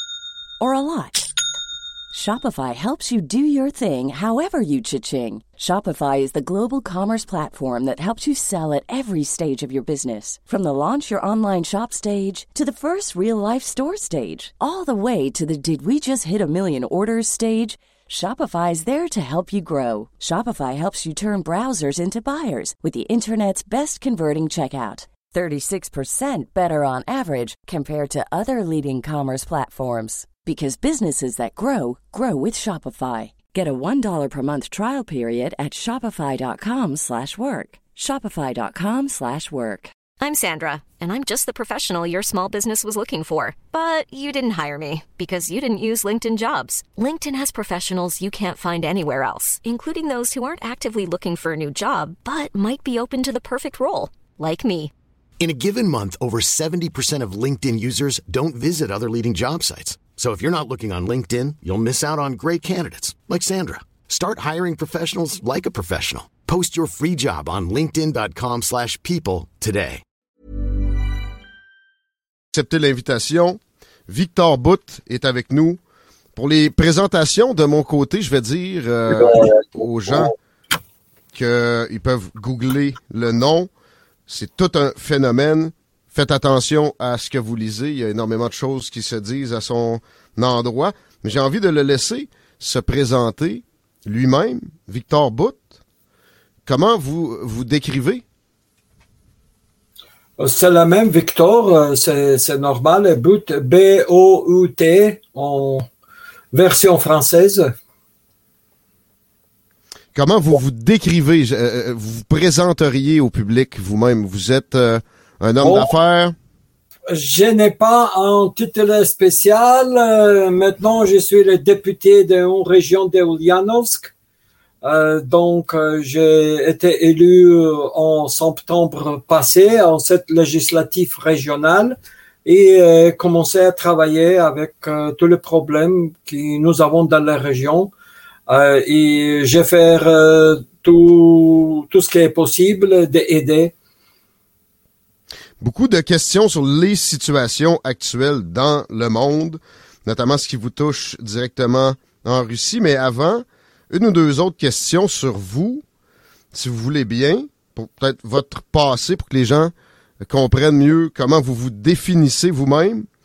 or a lot? Shopify helps you do your thing however you cha-ching. Shopify is the global commerce platform that helps you sell at every stage of your business. From the launch your online shop stage to the first real life store stage, all the way to the did we just hit a million orders stage. Shopify is there to help you grow. Shopify helps you turn browsers into buyers with the internet's best converting checkout. 36% better on average compared to other leading commerce platforms because businesses that grow grow with Shopify. Get a $1 per month trial period at shopify.com/work. shopify.com/work. I'm Sandra, and I'm just the professional your small business was looking for. But you didn't hire me because you didn't use LinkedIn Jobs. LinkedIn has professionals you can't find anywhere else, including those who aren't actively looking for a new job but might be open to the perfect role, like me. In a given month, over 70% of LinkedIn users don't visit other leading job sites. So if you're not looking on LinkedIn, you'll miss out on great candidates like Sandra. Start hiring professionals like a professional. Post your free job on linkedin.com/people today. accepté l'invitation. Victor Bout est avec nous. Pour les présentations, de mon côté, je vais dire euh, aux gens qu'ils peuvent googler le nom. C'est tout un phénomène. Faites attention à ce que vous lisez. Il y a énormément de choses qui se disent à son endroit. Mais j'ai envie de le laisser se présenter lui-même, Victor Bout. Comment vous vous décrivez? C'est la même, Victor, euh, c'est normal. B-O-U-T, en version française. Comment vous vous décrivez? Je- euh, vous vous présenteriez au public vous-même? Vous êtes euh, un homme Oh. d'affaires? Je n'ai pas un titre spécial. Euh, maintenant, je suis le député de une région de Ulyanovsk. Euh, donc, euh, j'ai été élu euh, en septembre passé en cette législative régionale et euh, commencé à travailler avec euh, tous les problèmes que nous avons dans la région. Euh, et je vais euh, tout, tout ce qui est possible d'aider. Beaucoup de questions sur les situations actuelles dans le monde, notamment ce qui vous touche directement en Russie. Mais avant, une ou deux autres questions sur vous, si vous voulez bien, pour peut-être votre passé, pour que les gens comprennent mieux comment vous vous définissez vous-même.